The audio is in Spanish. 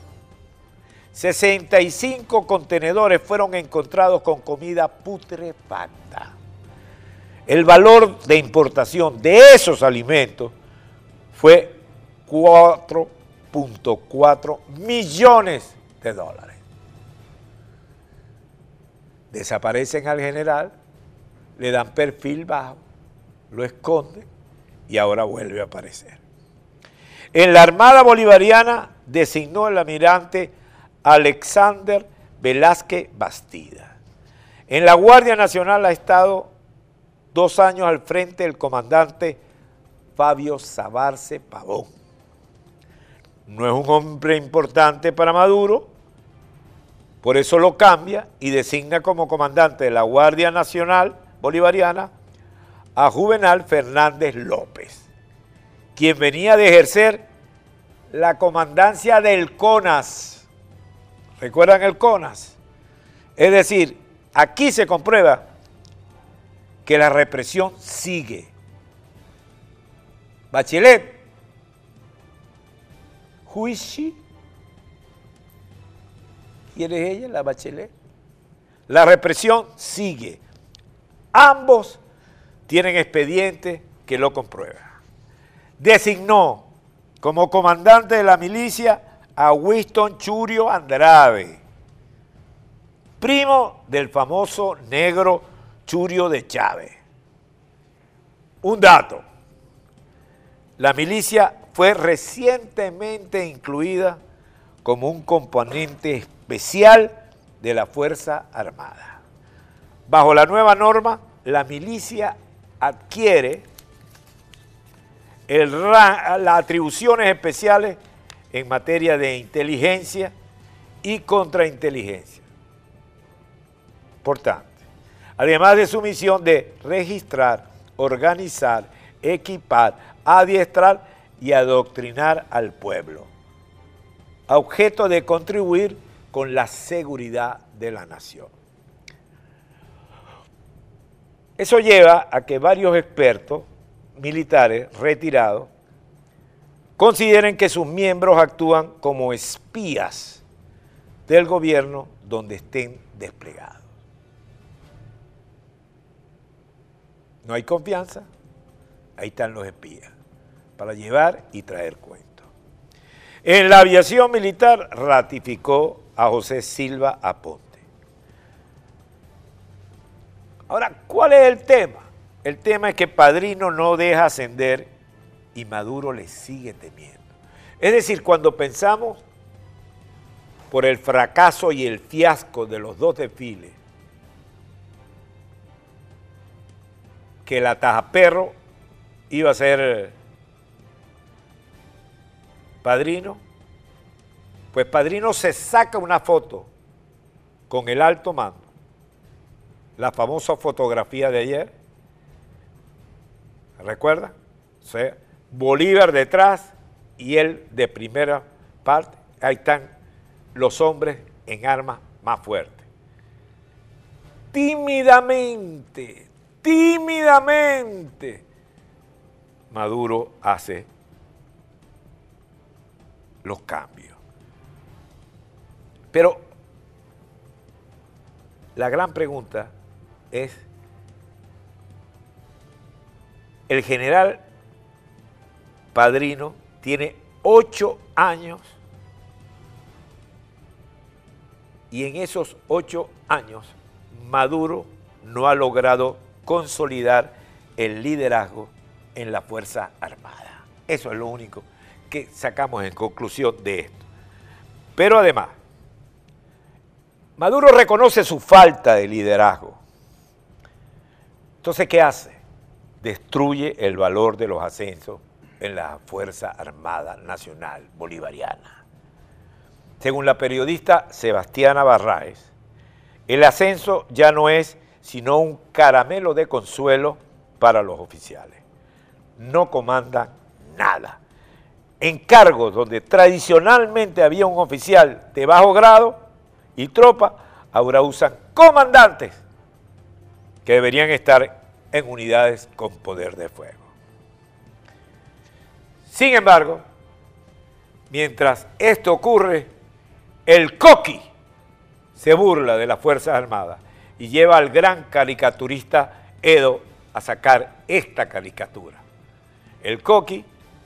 65 contenedores fueron encontrados con comida putrefacta. El valor de importación de esos alimentos fue 4.4 millones de dólares. Desaparecen al general, le dan perfil bajo, lo esconden y ahora vuelve a aparecer. En la Armada Bolivariana designó el almirante Alexander Velázquez Bastida. En la Guardia Nacional ha estado dos años al frente el comandante Fabio Sabarce Pavón. No es un hombre importante para Maduro, por eso lo cambia y designa como comandante de la Guardia Nacional Bolivariana a Juvenal Fernández López, quien venía de ejercer la comandancia del CONAS. ¿Recuerdan el CONAS? Es decir, aquí se comprueba que la represión sigue. Bachelet, juicio. ¿Quién es ella, la Bachelet? La represión sigue. Ambos tienen expediente que lo comprueba. Designó como comandante de la milicia a Winston Churio Andrade, primo del famoso negro Churio de Chávez. Un dato, la milicia fue recientemente incluida como un componente especial de la Fuerza Armada. Bajo la nueva norma, la milicia adquiere las atribuciones especiales en materia de inteligencia y contrainteligencia. Importante. Además de su misión de registrar, organizar, equipar, adiestrar y adoctrinar al pueblo, objeto de contribuir con la seguridad de la nación. Eso lleva a que varios expertos militares retirados consideren que sus miembros actúan como espías del gobierno donde estén desplegados. No hay confianza, ahí están los espías, para llevar y traer cuentos. En la aviación militar ratificó a José Silva Aponte. Ahora, ¿cuál es el tema? El tema es que Padrino no deja ascender y Maduro le sigue temiendo. Es decir, cuando pensamos por el fracaso y el fiasco de los dos desfiles, que la Tajaperro iba a ser padrino, pues padrino se saca una foto con el alto mando, la famosa fotografía de ayer, ¿recuerda? O sea, Bolívar detrás y él de primera parte, ahí están los hombres en armas más fuertes. Tímidamente, tímidamente, Maduro hace los cambios. Pero la gran pregunta es, el general Padrino tiene ocho años y en esos ocho años Maduro no ha logrado consolidar el liderazgo en la Fuerza Armada. Eso es lo único que sacamos en conclusión de esto. Pero además, Maduro reconoce su falta de liderazgo. Entonces, ¿qué hace? Destruye el valor de los ascensos en la Fuerza Armada Nacional Bolivariana. Según la periodista Sebastiana Barraez, el ascenso ya no es sino un caramelo de consuelo para los oficiales. No comandan nada en cargos donde tradicionalmente había un oficial de bajo grado y tropa, ahora usan comandantes que deberían estar en unidades con poder de fuego. Sin embargo, mientras esto ocurre, el coqui se burla de las Fuerzas Armadas y lleva al gran caricaturista Edo a sacar esta caricatura. El coqui